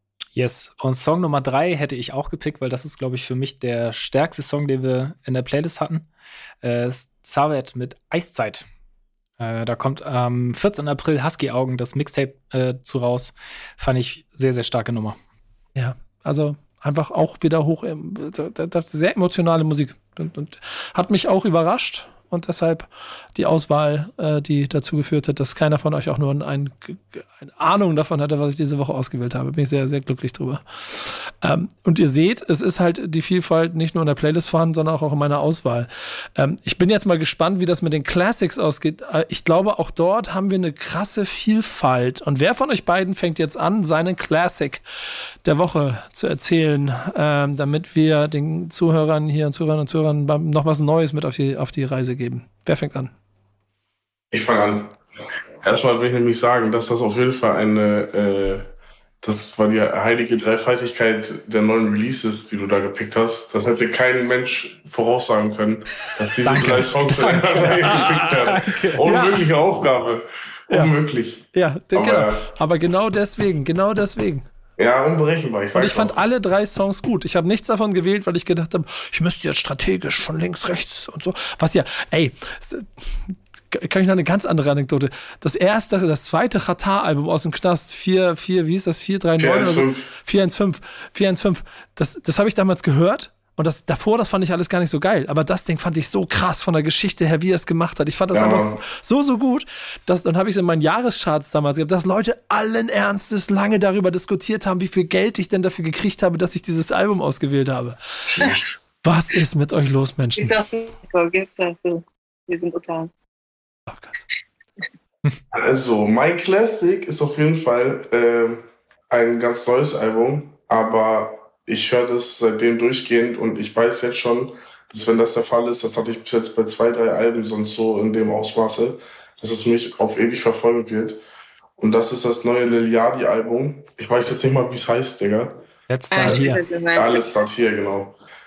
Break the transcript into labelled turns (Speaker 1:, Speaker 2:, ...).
Speaker 1: Yes. Und Song Nummer drei hätte ich auch gepickt, weil das ist, glaube ich, für mich der stärkste Song, den wir in der Playlist hatten. Äh, Zavet mit Eiszeit. Äh, da kommt am 14. April Husky Augen das Mixtape äh, zu raus. Fand ich sehr, sehr starke Nummer.
Speaker 2: Ja, also einfach auch wieder hoch, ähm, sehr emotionale Musik und, und hat mich auch überrascht und deshalb die Auswahl, äh, die dazu geführt hat, dass keiner von euch auch nur ein, ein, eine Ahnung davon hatte, was ich diese Woche ausgewählt habe. Bin ich sehr, sehr glücklich drüber. Ähm, und ihr seht, es ist halt die Vielfalt nicht nur in der Playlist vorhanden, sondern auch, in meiner Auswahl. Ähm, ich bin jetzt mal gespannt, wie das mit den Classics ausgeht. Äh, ich glaube, auch dort haben wir eine krasse Vielfalt. Und wer von euch beiden fängt jetzt an, seinen Classic der Woche zu erzählen, ähm, damit wir den Zuhörern hier und Zuhörern und Zuhörern noch was Neues mit auf die, auf die Reise geben? Wer fängt an?
Speaker 3: Ich fange an. Erstmal will ich nämlich sagen, dass das auf jeden Fall eine, äh, das war die heilige Dreifaltigkeit der neuen Releases, die du da gepickt hast. Das hätte kein Mensch voraussagen können, dass diese Danke. drei Songs in einer Reihe gepickt werden. Unmögliche ja. Aufgabe. Unmöglich.
Speaker 2: Ja, ja aber, genau. aber genau deswegen, genau deswegen.
Speaker 3: Ja, unberechenbar.
Speaker 2: Ich und ich fand auch. alle drei Songs gut. Ich habe nichts davon gewählt, weil ich gedacht habe, ich müsste jetzt strategisch von links, rechts und so. Was ja, ey, kann ich noch eine ganz andere Anekdote. Das erste, das zweite Qatar-Album aus dem Knast, 4, 4, wie ist das? 439 415. 415. Das, das habe ich damals gehört. Und das davor, das fand ich alles gar nicht so geil. Aber das Ding fand ich so krass von der Geschichte her, wie er es gemacht hat. Ich fand das ja. einfach so, so gut. Dass, dann habe ich es in meinen Jahrescharts damals gehabt, dass Leute allen Ernstes lange darüber diskutiert haben, wie viel Geld ich denn dafür gekriegt habe, dass ich dieses Album ausgewählt habe. Was ist mit euch los, Menschen? Ich dachte,
Speaker 4: dafür. Wir sind total.
Speaker 2: Oh Gott.
Speaker 3: Also, My Classic ist auf jeden Fall äh, ein ganz neues Album, aber ich höre das seitdem durchgehend und ich weiß jetzt schon, dass wenn das der Fall ist, das hatte ich bis jetzt bei zwei, drei Alben sonst so in dem Ausmaße, dass es mich auf ewig verfolgen wird. Und das ist das neue Lil Yachty-Album. Ich weiß jetzt nicht mal, wie es heißt, Digga.
Speaker 1: Let's
Speaker 4: Ah,
Speaker 1: start here.
Speaker 3: Ja. Let's Start Here, genau.